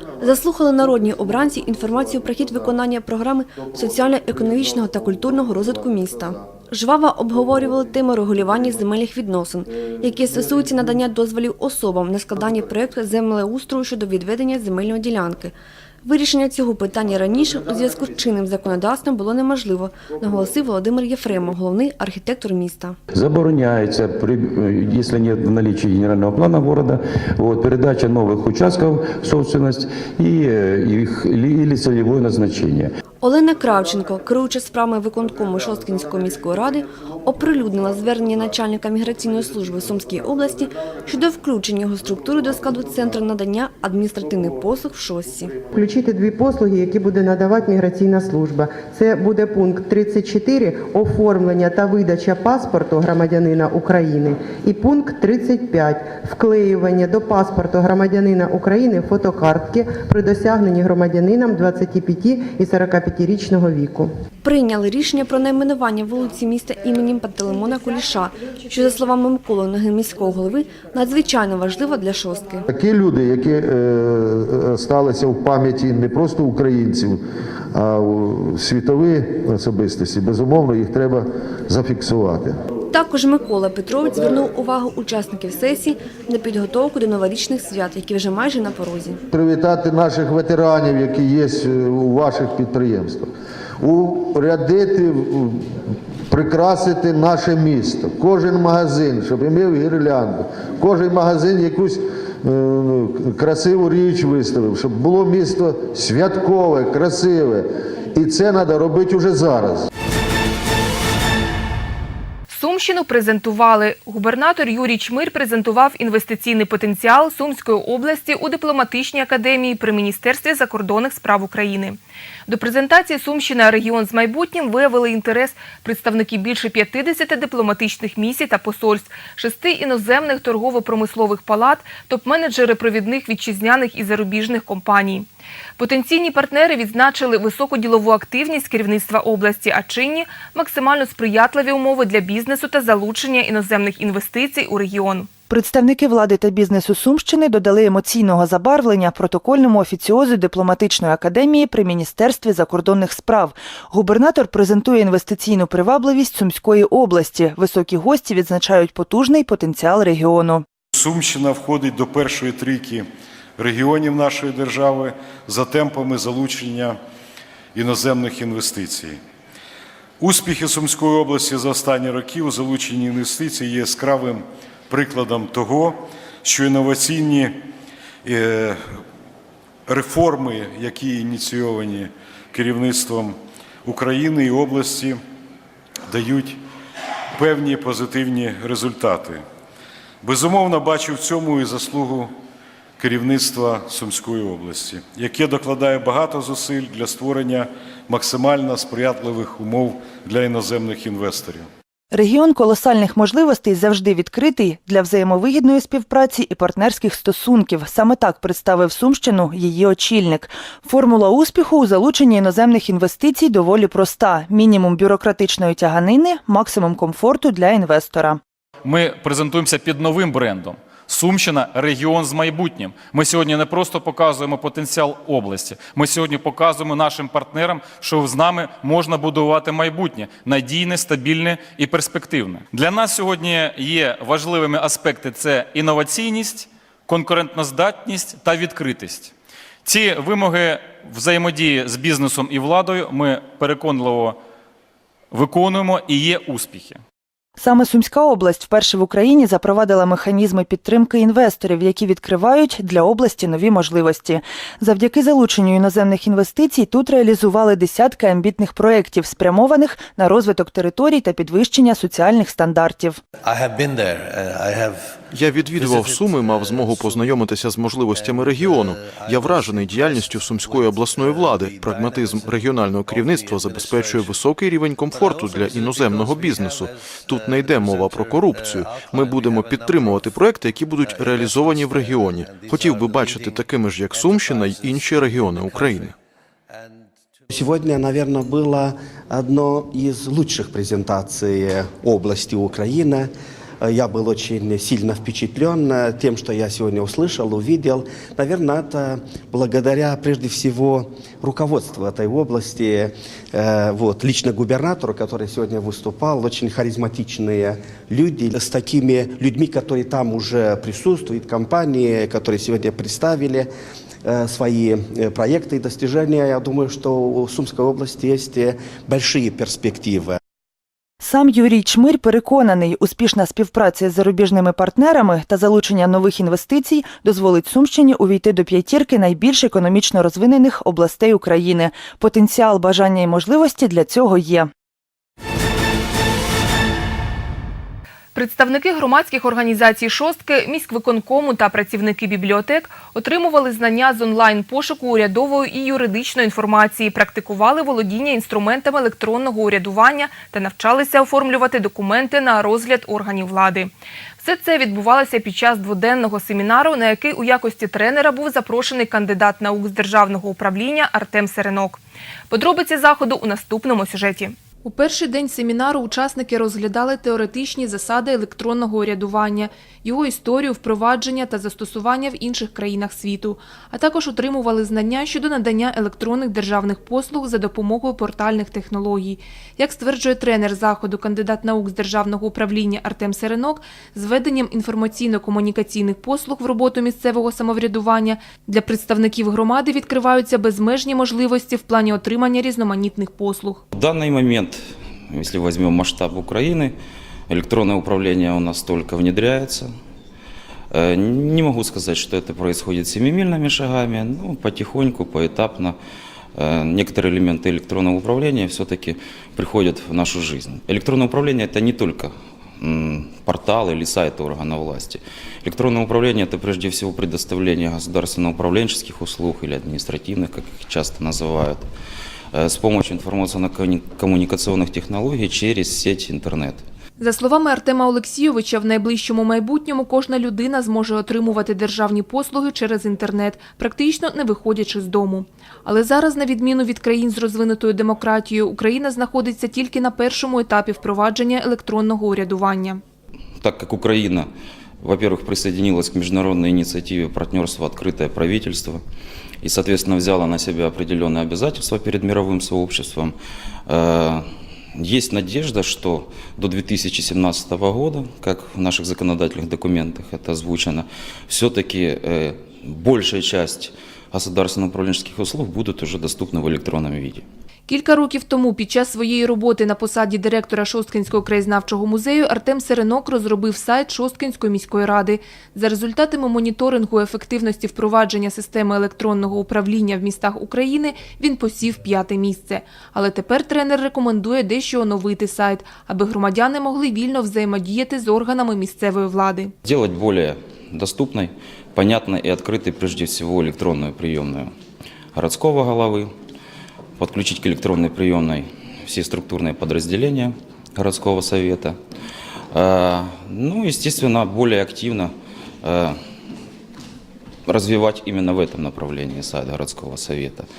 Заслухали народні обранці інформацію про хід виконання програми соціально-економічного та культурного розвитку міста жваво обговорювали теми регулювання земельних відносин, які стосуються надання дозволів особам на складання проєкту землеустрою щодо відведення земельної ділянки. Вирішення цього питання раніше у зв'язку з чинним законодавством було неможливо, наголосив Володимир Єфремов, головний архітектор міста. Забороняється при якщо в наличі генерального плану міста, от, передача нових участків в собственность і е, їх і назначення. Олена Кравченко, керуюча справами виконкому Шосткінської міської ради, оприлюднила звернення начальника міграційної служби Сумської області щодо включення його структури до складу центру надання адміністративних послуг в Шостці. Включити дві послуги, які буде надавати міграційна служба. Це буде пункт 34 – оформлення та видача паспорту громадянина України. І пункт 35 – вклеювання до паспорту громадянина України фотокартки при досягненні громадянином 25 і 45-річного віку. Прийняли рішення про найменування вулиці міста імені Пантелеймона Куліша, що, за словами Миколи Ноги міського голови, надзвичайно важливо для Шостки. Такі люди, які е, е, сталися в пам'яті не просто українців, а світові особистості, безумовно, їх треба зафіксувати. Також Микола Петрович звернув увагу учасників сесії на підготовку до новорічних свят, які вже майже на порозі. Привітати наших ветеранів, які є е, у ваших підприємствах, урядити, прикрасити наше місто, кожен магазин, щоб імів гірлянду, кожен магазин якусь е, ну, красиву річ виставив, щоб було місто святкове, красиве. І це треба робити вже зараз. Сумщину презентували. Губернатор Юрій Чмир презентував інвестиційний потенціал Сумської області у дипломатичній академії при Міністерстві закордонних справ України. До презентації Сумщина регіон з майбутнім виявили інтерес представники більше 50 дипломатичних місій та посольств, шести іноземних торгово-промислових палат, топ-менеджери провідних вітчизняних і зарубіжних компаній. Потенційні партнери відзначили високу ділову активність керівництва області, а чинні максимально сприятливі умови для бізнесу та залучення іноземних інвестицій у регіон. Представники влади та бізнесу Сумщини додали емоційного забарвлення протокольному офіціозу дипломатичної академії при міністерстві закордонних справ. Губернатор презентує інвестиційну привабливість Сумської області. Високі гості відзначають потужний потенціал регіону. Сумщина входить до першої трійки регіонів нашої держави за темпами залучення іноземних інвестицій. Успіхи Сумської області за останні роки у залученні інвестицій є яскравим прикладом того, що інноваційні е, реформи, які ініційовані керівництвом України і області, дають певні позитивні результати. Безумовно, бачу в цьому і заслугу керівництва Сумської області, яке докладає багато зусиль для створення максимально сприятливих умов для іноземних інвесторів. Регіон колосальних можливостей завжди відкритий для взаємовигідної співпраці і партнерських стосунків. Саме так представив Сумщину її очільник. Формула успіху у залученні іноземних інвестицій доволі проста: мінімум бюрократичної тяганини, максимум комфорту для інвестора. Ми презентуємося під новим брендом. Сумщина регіон з майбутнім. Ми сьогодні не просто показуємо потенціал області. Ми сьогодні показуємо нашим партнерам, що з нами можна будувати майбутнє надійне, стабільне і перспективне. Для нас сьогодні є важливими аспекти: це інноваційність, конкурентноздатність та відкритість. Ці вимоги взаємодії з бізнесом і владою ми переконливо виконуємо і є успіхи. Саме Сумська область вперше в Україні запровадила механізми підтримки інвесторів, які відкривають для області нові можливості. Завдяки залученню іноземних інвестицій тут реалізували десятки амбітних проєктів, спрямованих на розвиток територій та підвищення соціальних стандартів. Я відвідував Суми, мав змогу познайомитися з можливостями регіону. Я вражений діяльністю сумської обласної влади. Прагматизм регіонального керівництва забезпечує високий рівень комфорту для іноземного бізнесу. Тут не йде мова про корупцію. Ми будемо підтримувати проекти, які будуть реалізовані в регіоні. Хотів би бачити такими ж, як Сумщина й інші регіони України. Сегодня, наверное, было одно из лучших презентаций области Украины. Я был очень сильно впечатлен тем, что я сегодня услышал, увидел. Наверное, это благодаря прежде всего руководству этой области, э, вот, лично губернатору, который сегодня выступал, очень харизматичные люди с такими людьми, которые там уже присутствуют, компании, которые сегодня представили. э, свои э, проекты и достижения. Я думаю, что у Сумской области есть э, большие перспективы. Сам Юрій Чмир переконаний, успішна співпраця з зарубіжними партнерами та залучення нових інвестицій дозволить Сумщині увійти до п'ятірки найбільш економічно розвинених областей України. Потенціал, бажання і можливості для цього є. Представники громадських організацій шостки, міськвиконкому та працівники бібліотек отримували знання з онлайн-пошуку урядової і юридичної інформації, практикували володіння інструментами електронного урядування та навчалися оформлювати документи на розгляд органів влади. Все це відбувалося під час дводенного семінару, на який у якості тренера був запрошений кандидат наук з державного управління Артем Серенок. Подробиці заходу у наступному сюжеті. У перший день семінару учасники розглядали теоретичні засади електронного урядування, його історію, впровадження та застосування в інших країнах світу, а також отримували знання щодо надання електронних державних послуг за допомогою портальних технологій. Як стверджує тренер заходу, кандидат наук з державного управління Артем Серенок, з введенням інформаційно-комунікаційних послуг в роботу місцевого самоврядування для представників громади відкриваються безмежні можливості в плані отримання різноманітних послуг. В данный момент, Если возьмем масштаб Украины, электронное управление у нас только внедряется. Э, не могу сказать, что это происходит семимильными шагами, но потихоньку, поэтапно э, некоторые элементы электронного управления все-таки приходят в нашу жизнь. Электронное управление – это не только портал или сайт органа власти. Электронное управление – это прежде всего предоставление государственно-управленческих услуг или административных, как их часто называют. Э, с помощью информационно-коммуникационных технологий через сеть интернет. За словами Артема Олексійовича, в найближчому майбутньому кожна людина зможе отримувати державні послуги через інтернет, практично не виходячи з дому. Але зараз, на відміну від країн з розвинутою демократією, Україна знаходиться тільки на першому етапі впровадження електронного урядування. Так як Україна, во-первых, присоединилась к міжнародній ініціативі партнерства відкрите правительство и, соответственно, взяла на себя определенные обязательства перед мировым сообществом. Э, есть надежда, что до 2017 года, как в наших законодательных документах это озвучено, все-таки э, большая часть государственно-управленческих услуг будут уже доступны в электронном виде. Кілька років тому під час своєї роботи на посаді директора Шосткинського краєзнавчого музею Артем Сиренок розробив сайт Шосткинської міської ради. За результатами моніторингу ефективності впровадження системи електронного управління в містах України він посів п'яте місце. Але тепер тренер рекомендує дещо оновити сайт, аби громадяни могли вільно взаємодіяти з органами місцевої влади. Делать більш доступною, понятною і відкритий прежде всього електронною прийомною городського голови подключить к электронной приемной все структурные подразделения городского совета. Ну, естественно, более активно развивать именно в этом направлении сайт городского совета.